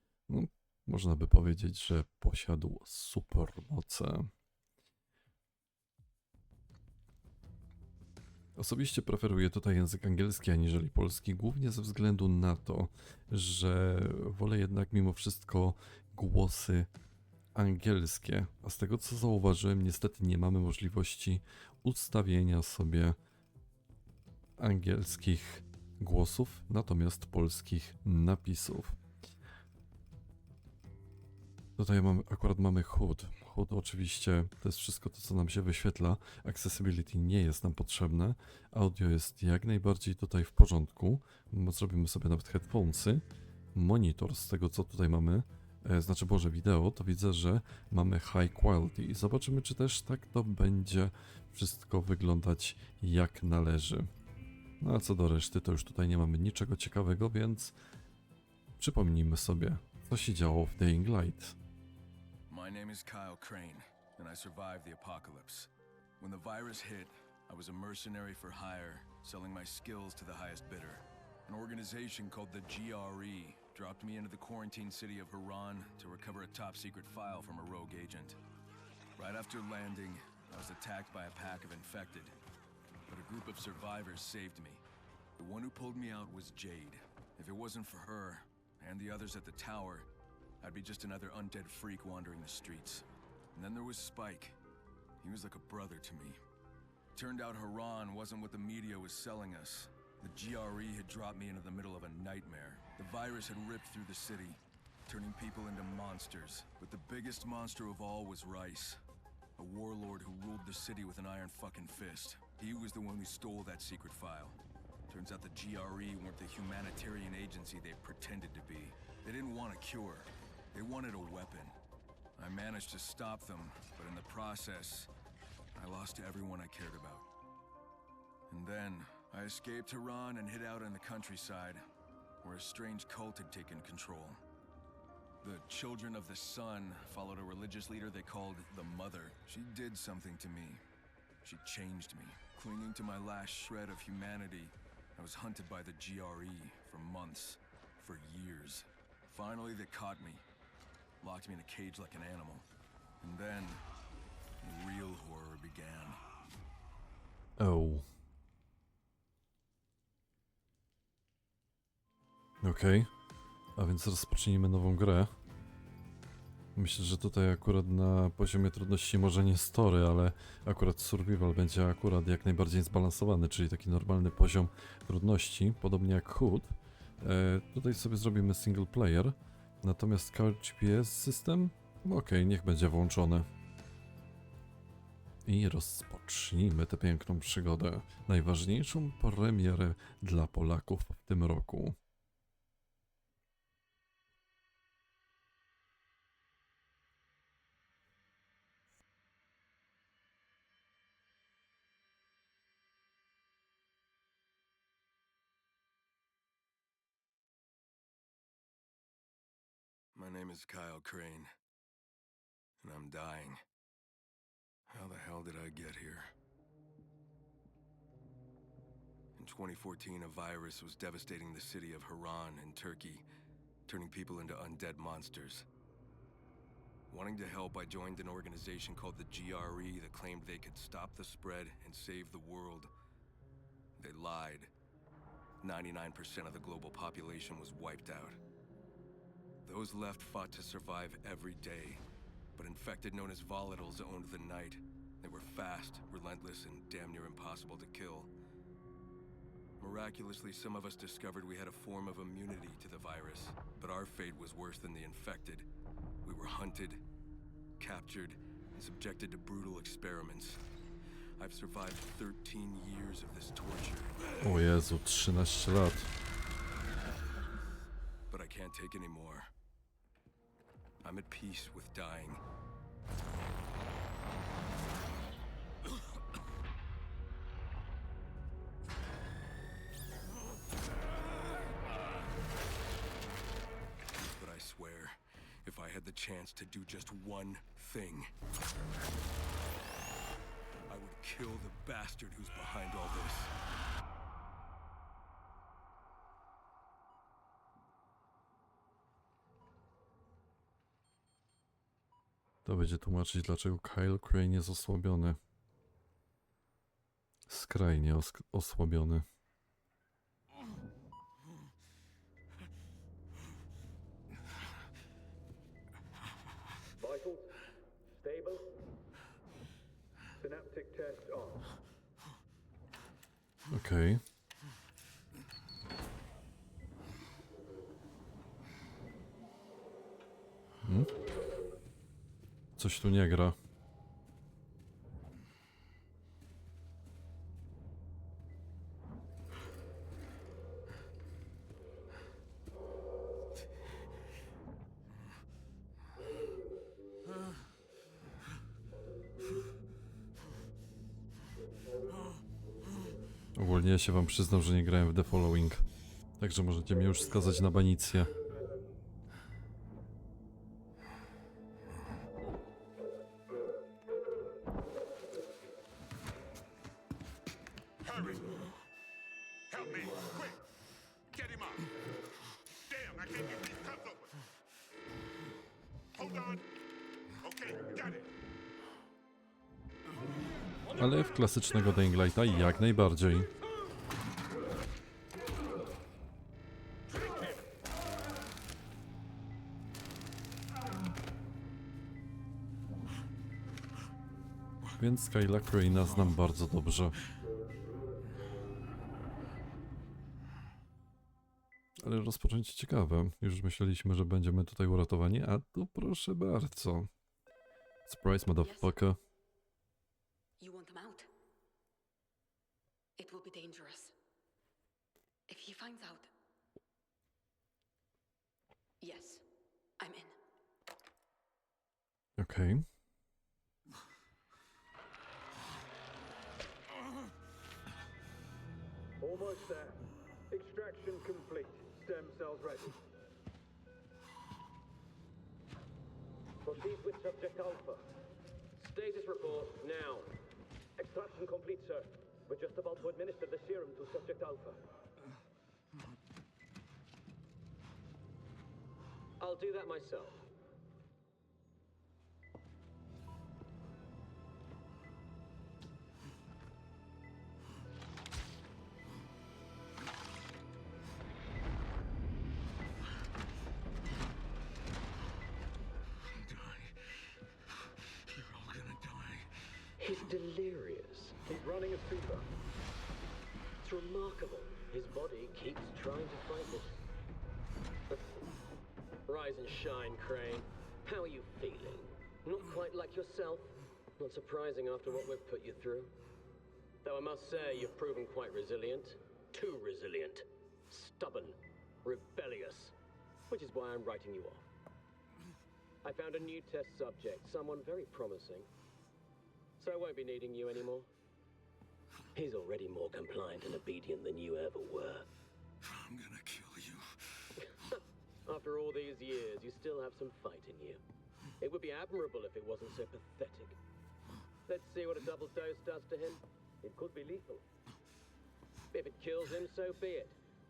no, można by powiedzieć, że posiadł supermoce. Osobiście preferuję tutaj język angielski aniżeli polski, głównie ze względu na to, że wolę jednak mimo wszystko głosy angielskie. A z tego co zauważyłem, niestety nie mamy możliwości ustawienia sobie angielskich głosów, natomiast polskich napisów. Tutaj mamy, akurat mamy HUD. HUD oczywiście to jest wszystko to, co nam się wyświetla. Accessibility nie jest nam potrzebne. Audio jest jak najbardziej tutaj w porządku. Zrobimy sobie nawet headphonesy. Monitor z tego, co tutaj mamy, e, znaczy Boże, wideo, to widzę, że mamy high quality. Zobaczymy, czy też tak to będzie wszystko wyglądać jak należy. No a co do reszty, to już tutaj nie mamy niczego ciekawego, więc przypomnijmy sobie, co się działo w Dying Light. My name is Kyle Crane, and I survived the apocalypse. When the virus hit, I was a mercenary for hire, selling my skills to the highest bidder. An organization called the GRE dropped me into the quarantine city of Haran to recover a top secret file from a rogue agent. Right after landing, I was attacked by a pack of infected, but a group of survivors saved me. The one who pulled me out was Jade. If it wasn't for her, and the others at the tower, I'd be just another undead freak wandering the streets. And then there was Spike. He was like a brother to me. Turned out Haran wasn't what the media was selling us. The GRE had dropped me into the middle of a nightmare. The virus had ripped through the city, turning people into monsters. But the biggest monster of all was Rice. A warlord who ruled the city with an iron fucking fist. He was the one who stole that secret file. Turns out the GRE weren't the humanitarian agency they pretended to be. They didn't want a cure. They wanted a weapon. I managed to stop them, but in the process, I lost everyone I cared about. And then, I escaped Tehran and hid out in the countryside, where a strange cult had taken control. The Children of the Sun followed a religious leader they called the Mother. She did something to me. She changed me. Clinging to my last shred of humanity, I was hunted by the GRE for months, for years. Finally, they caught me, locked me in a cage like an animal. And then, the real horror began. Oh. Okej. A więc rozpocznijmy nową grę. Myślę, że tutaj akurat na poziomie trudności może nie story, ale akurat survival będzie akurat jak najbardziej zbalansowany, czyli taki normalny poziom trudności, podobnie jak HUD. E, tutaj sobie zrobimy single player, natomiast car GPS system, okej, niech będzie włączony. I rozpocznijmy tę piękną przygodę, najważniejszą premierę dla Polaków w tym roku. Is Kyle Crane, and I'm dying. How the hell did I get here? In 2014, a virus was devastating the city of Haran in Turkey, turning people into undead monsters. Wanting to help, I joined an organization called the GRE that claimed they could stop the spread and save the world. They lied. 99% of the global population was wiped out. Those left fought to survive every day, but infected known as volatiles owned the night. They were fast, relentless, and damn near impossible to kill. Miraculously, some of us discovered we had a form of immunity to the virus, but our fate was worse than the infected. We were hunted, captured, and subjected to brutal experiments. I've survived 13 years of this torture, O Jezu, 13 lat. but I can't take any more. I'm at peace with dying. but I swear, if I had the chance to do just one thing, I would kill the bastard who's behind all this. To będzie tłumaczyć, dlaczego Kyle Crane jest osłabiony. Skrajnie osk- osłabiony. Vitals stable. Synaptic test on. Okej. Hmm? Coś tu nie gra. Ogólnie ja się wam przyznam, że nie grałem w The Following. Także możecie mnie już skazać na banicję. Klasycznego Dying Lighta jak najbardziej. Więc Skyla Crane'a znam bardzo dobrze. Ale rozpoczęcie ciekawe. Już myśleliśmy, że będziemy tutaj uratowani, a tu proszę bardzo. Surprise, motherfucker. You want him out? It will be dangerous. If he finds out. Yes, I'm in. Okay. Almost there. Extraction complete. Stem cells ready. Proceed with subject Alpha. Status report now. Extraction complete, sir. We're just about to administer the serum to subject Alpha. I'll do that myself. Not surprising after what we've put you through. Though I must say, you've proven quite resilient. Too resilient. Stubborn. Rebellious. Which is why I'm writing you off. I found a new test subject, someone very promising. So I won't be needing you anymore. He's already more compliant and obedient than you ever were. I'm gonna kill you. After all these years, you still have some fight in you. It would be admirable if it wasn't so pathetic. Let's see what a double dose does to him. It could be lethal. If it kills him, so be it.